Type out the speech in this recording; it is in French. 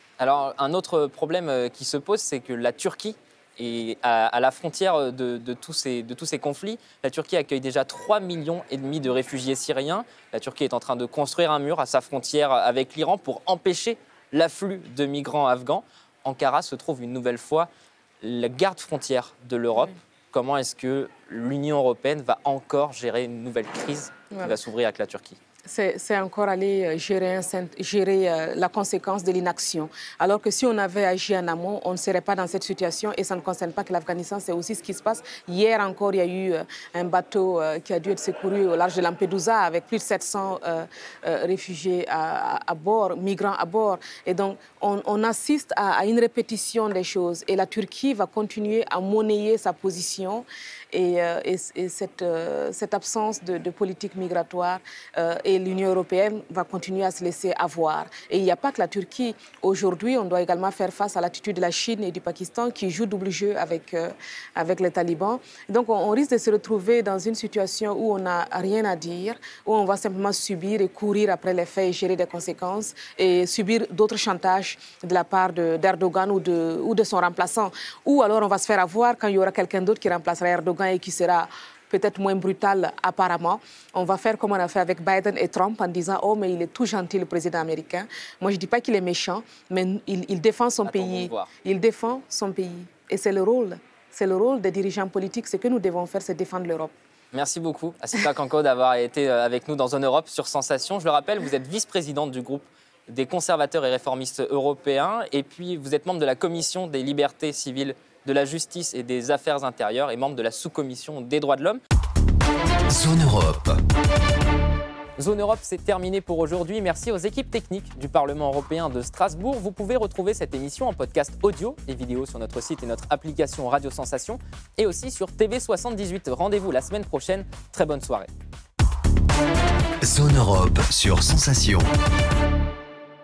Alors, un autre problème qui se pose, c'est que la Turquie et à, la frontière de, tous ces, de, tous ces, conflits, la Turquie accueille déjà 3,5 millions et demi de réfugiés syriens. La Turquie est en train de construire un mur à sa frontière avec l'Iran pour empêcher l'afflux de migrants afghans. Ankara se trouve une nouvelle fois la garde frontière de l'Europe. Comment est-ce que l'Union européenne va encore gérer une nouvelle crise qui va s'ouvrir avec la Turquie? C'est encore aller euh, gérer, euh, la conséquence de l'inaction. Alors que si on avait agi en amont, on ne serait pas dans cette situation et ça ne concerne pas que l'Afghanistan, c'est aussi ce qui se passe. Hier encore, il y a eu euh, un bateau qui a dû être secouru au large de Lampedusa avec plus de 700 réfugiés à, bord, migrants à bord. Et donc, on, assiste à une répétition des choses et la Turquie va continuer à monnayer sa position et, euh, cette, euh, cette, absence de, politique migratoire euh, et l'Union européenne va continuer à se laisser avoir. Et il n'y a pas que la Turquie. Aujourd'hui, on doit également faire face à l'attitude de la Chine et du Pakistan qui jouent double jeu avec, avec les talibans. Donc on, risque de se retrouver dans une situation où on n'a rien à dire, où on va simplement subir et courir après les faits et gérer des conséquences et subir d'autres chantages de la part d'Erdogan ou, de, ou de son remplaçant. Ou alors on va se faire avoir quand il y aura quelqu'un d'autre qui remplacera Erdogan et qui sera peut-être moins brutal apparemment. On va faire comme on a fait avec Biden et Trump en disant oh mais il est tout gentil le président américain. Moi je dis pas qu'il est méchant, mais il, défend son pays. Il défend son pays et c'est le rôle, c'est le rôle des dirigeants politiques. Ce que nous devons faire, c'est défendre l'Europe. Merci beaucoup, Asita Kanko, d'avoir été euh, avec nous dans Zone Europe sur Sensation. Je le rappelle, vous êtes vice-présidente du groupe des conservateurs et réformistes européens, et puis vous êtes membre de la commission des libertés civiles, de la justice et des affaires intérieures, et membre de la sous-commission des droits de l'homme. Zone Europe. Zone Europe, c'est terminé pour aujourd'hui. Merci aux équipes techniques du Parlement européen de Strasbourg. Vous pouvez retrouver cette émission en podcast audio et vidéo sur notre site et notre application Radio Sensation et aussi sur TV78. Rendez-vous la semaine prochaine. Très bonne soirée. Zone Europe sur Sensation.